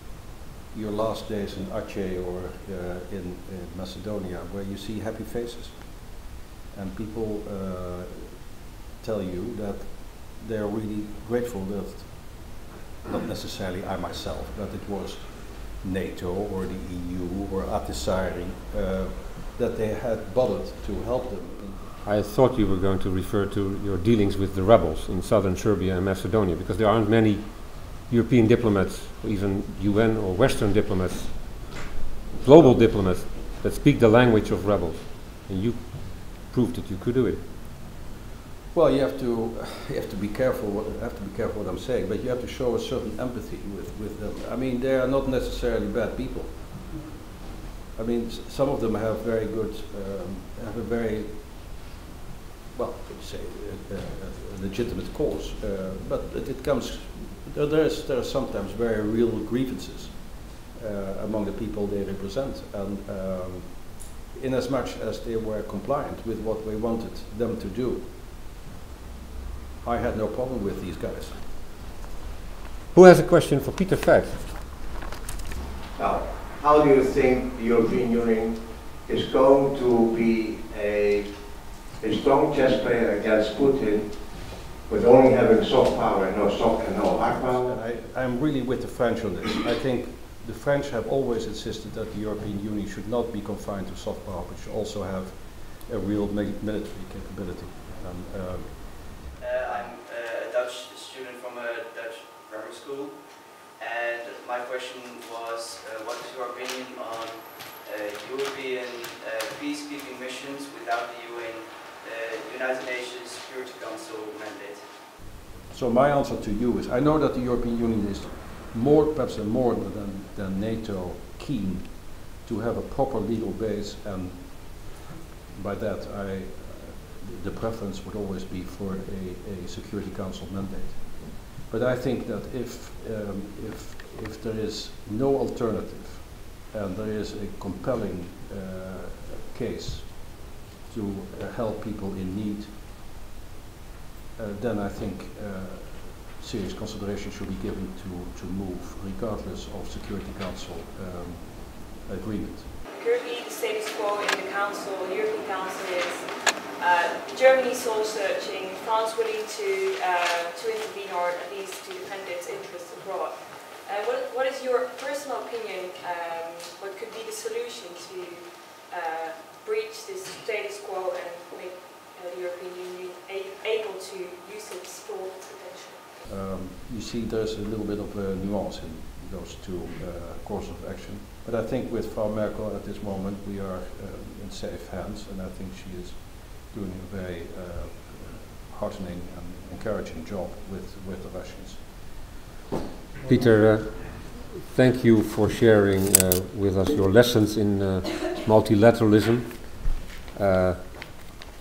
your last days in Aceh or uh, in, in, Macedonia where you see happy faces. And people uh, tell you that they are really grateful that, not necessarily I myself, but it was NATO or the EU or Ahtisaari uh, that they had bothered to help them I thought you were going to refer to your dealings with the rebels in southern Serbia and Macedonia, because there aren't many European diplomats, or even UN or Western diplomats, global diplomats, that speak the language of rebels. And you proved that you could do it. Well, you have to you have to be careful. What, have to be careful what I'm saying, but you have to show a certain empathy with with them. I mean, they are not necessarily bad people. I mean, some of them have very good, um, have a very well, say, a, a legitimate cause, uh, but it, it comes, there, is, there are sometimes very real grievances uh, among the people they represent, and um, in as much as they were compliant with what we wanted them to do, I had no problem with these guys. Who has a question for Pieter Feith? Now, how do you think the European Union is going to be a a strong chess player against Putin with only having soft power and no soft and no hard power. I, I'm really with the French on this. I think the French have always insisted that the European Union should not be confined to soft power, but should also have a real military capability. Um, um, uh, I'm a Dutch student from a Dutch grammar school, and my question was, uh, what is your opinion on uh, European uh, peacekeeping missions without the UN United Nations Security Council mandate? So my answer to you is, I know that the European Union is more, perhaps more than, than NATO, keen to have a proper legal base, and by that, I, the preference would always be for a, a Security Council mandate. But I think that if, um, if, if there is no alternative, and there is a compelling uh, case to uh, help people in need, uh, then I think uh, serious consideration should be given to, to move regardless of Security Council um, agreement. Currently the status quo in the Council, European Council is Uh, Germany soul searching, France willing to uh, to intervene or at least to defend its interests abroad. Uh, what, what is your personal opinion? Um, what could be the solution to breach this status quo and make uh, the European Union a- able to use its full potential? Um, you see, there's a little bit of a nuance in those two uh, courses of action. But I think with Frau Merkel at this moment, we are um, in safe hands, and I think she is doing a very uh, heartening and encouraging job with, with the Russians. Pieter, uh, thank you for sharing uh, with us your lessons in uh, multilateralism. Uh,